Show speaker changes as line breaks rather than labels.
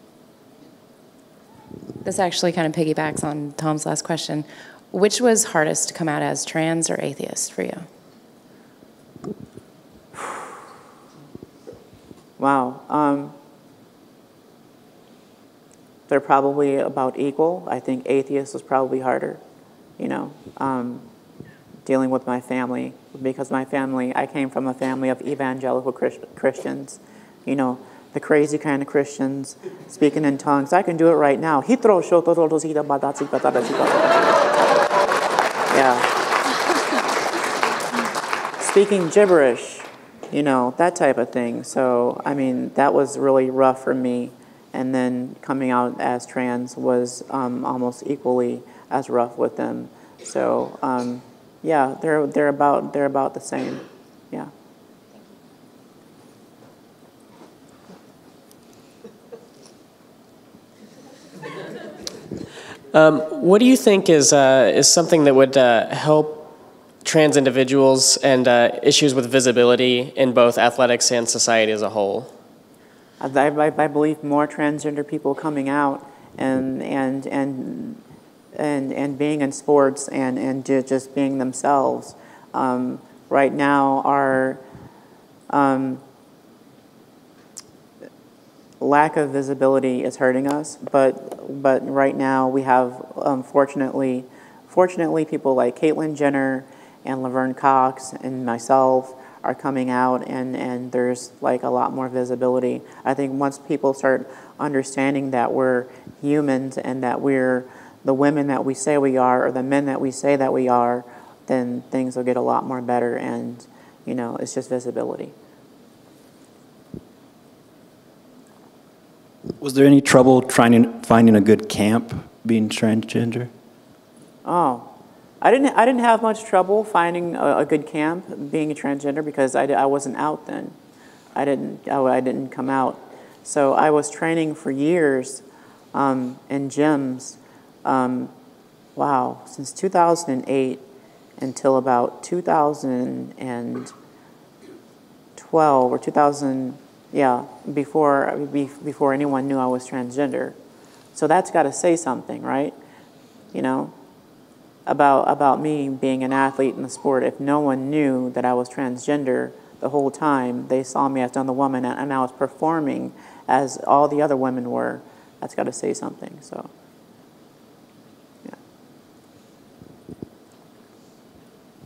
This actually kind of piggybacks on Tom's last question. Which was hardest to come out as, trans or atheist for you?
Wow. Um, they're probably about equal. I think atheist is probably harder, you know, um, dealing with my family because my family, I came from a family of evangelical Christians, you know, the crazy kind of Christians speaking in tongues. I can do it right now. Yeah. Speaking gibberish, you know, that type of thing. So, I mean, that was really rough for me. And then coming out as trans was um, almost equally as rough with them. So, um, yeah, they're, they're, about, they're about the same. Yeah.
Um, what do you think is, uh, is something that would uh, help trans individuals and uh, issues with visibility in both athletics and society as a whole?
I, I, I believe more transgender people coming out and and and and, and being in sports and and ju- just being themselves. Um, right now, our um, lack of visibility is hurting us. But but right now we have um, fortunately fortunately people like Caitlyn Jenner and Laverne Cox and myself are coming out and, and there's like a lot more visibility. I think once people start understanding that we're humans and that we're the women that we say we are or the men that we say that we are, then things will get a lot more better and, you know, it's just visibility.
Was there any trouble trying to finding a good camp being transgender?
Oh, I didn't. I didn't have much trouble finding a, a good camp being a transgender because I, I wasn't out then. I didn't. I, I didn't come out. So I was training for years um, in gyms. Um, wow, since 2008 until about 2012 or 2000. Yeah, before before anyone knew I was transgender. So that's got to say something, right? You know, about about me being an athlete in the sport. If no one knew that I was transgender the whole time, they saw me as another woman, and I was performing as all the other women were. That's got to say something. So.